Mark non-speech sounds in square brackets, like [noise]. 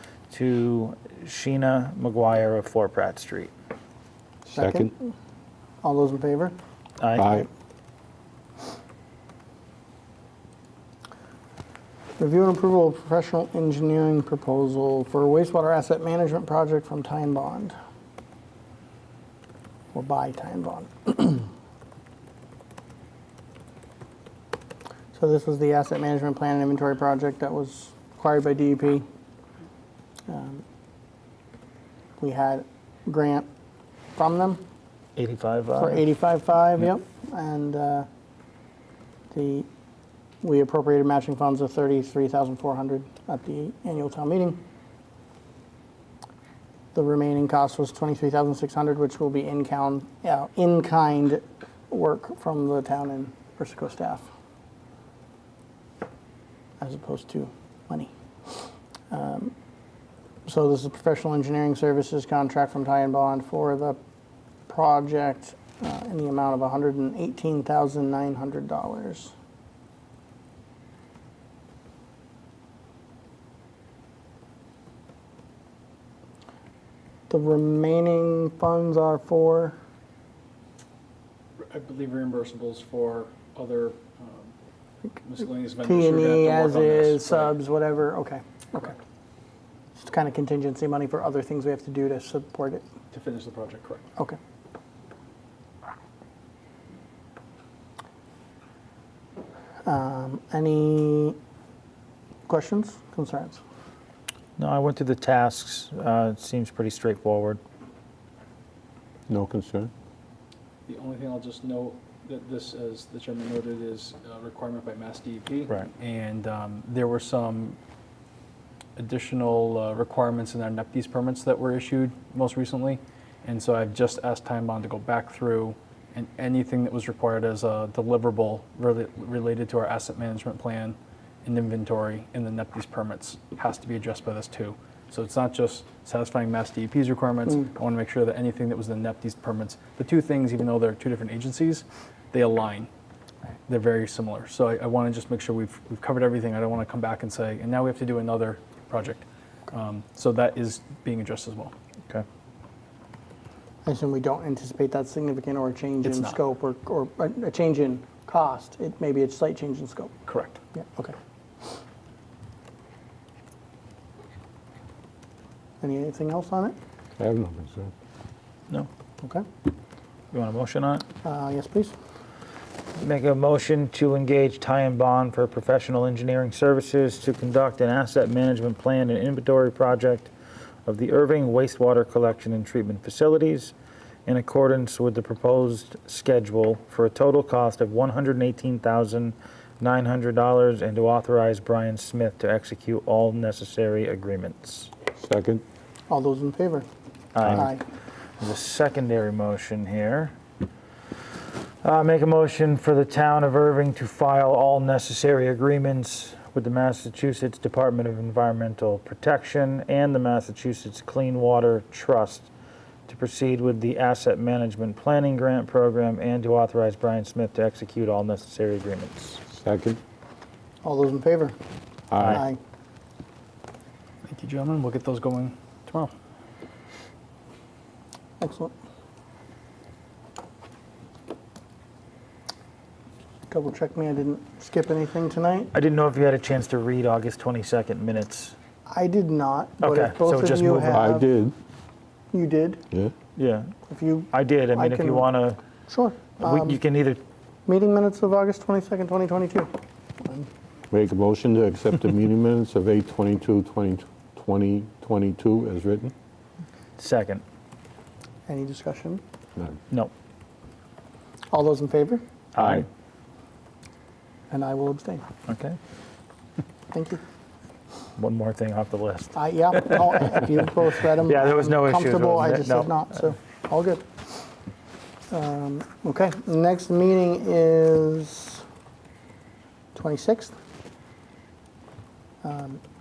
to Sheena McGuire of 4 Pratt Street. Second? All those in favor? Aye. Review and approval of professional engineering proposal for wastewater asset management project from Time Bond. Or by Time Bond. [clears throat] So this was the asset management plan and inventory project that was acquired by DEP. Um, We had grant from them 85, for aye. eighty-five-five, yep, and uh, the, we appropriated matching funds of thirty-three thousand four hundred at the annual town meeting. The remaining cost was twenty-three thousand six hundred, which will be in-kind, yeah, in-kind work from the town and Persico staff. As opposed to money. Um, So this is professional engineering services contract from Ty and Bond for the project uh, in the amount of $118,900. The remaining funds are for, I believe reimbursables for other um, miscellaneous vendors P who are and E gonna have as to work on this. is, Right. subs, whatever, okay, okay. It's kind of contingency money for other things we have to do to support it, To finish the project, correct. okay. Um, Any questions, concerns? No, I went through the tasks. Uh, It seems pretty straightforward. No concern? The only thing I'll just note that this, as the chairman noted, is a requirement by Mass DEP. Right. And um, there were some additional uh, requirements in our NEPDES permits that were issued most recently. And so I've just asked Time Bond to go back through and anything that was required as a deliverable rela- related to our asset management plan and inventory and the NEPDES permits has to be addressed by this too. So it's not just satisfying Mass DEP's requirements. I want to make sure that anything that was in the NEPDES permits, the two things, even though they're two different agencies, they align they're very similar. So I, I want to just make sure we've, we've covered everything. I don't want to come back and say, and now we have to do another project. Um, so that is being addressed as well. Okay. I assume we don't anticipate that significant or a change in It's not. scope or, or a a change in cost. It, maybe it's slight change in scope. Correct. Yeah, okay. Anything else on it? I have no concern. No? Okay. You want a motion on it? Uh, yes, please. Make a motion to engage Ty and Bond for professional engineering services to conduct an asset management plan and inventory project of the Irving wastewater collection and treatment facilities in accordance with the proposed schedule for a total cost of $118,900 and to authorize Brian Smith to execute all necessary agreements. Second? All those in favor? Aye. There's a secondary motion here. Uh, Make a motion for the town of Irving to file all necessary agreements with the Massachusetts Department of Environmental Protection and the Massachusetts Clean Water Trust to proceed with the Asset Management Planning Grant Program and to authorize Brian Smith to execute all necessary agreements. Second? All those in favor? Aye. Thank you, gentlemen. We'll get those going tomorrow. Excellent. Double check me, I didn't skip anything tonight. I didn't know if you had a chance to read August 22nd minutes. I did not, but Okay, if so both of just you move on. I have, did, you did, yeah. Yeah, if you, I did. I I mean, if you can- want to, sure. Um, you can either, Meeting minutes of August 22nd, 2022. Make a motion to accept the meeting minutes of 8/22/2022 as written? second. Any discussion? None. No. All those in favor? Aye. And I will abstain. Okay. Thank you. one more thing off the list. I, Uh, yeah, no, if you both read them. [laughs] Yeah, there was no issues, Comfortable, I wasn't just it? said No. not, so, all good. Um, Okay, next meeting is 26th. Um,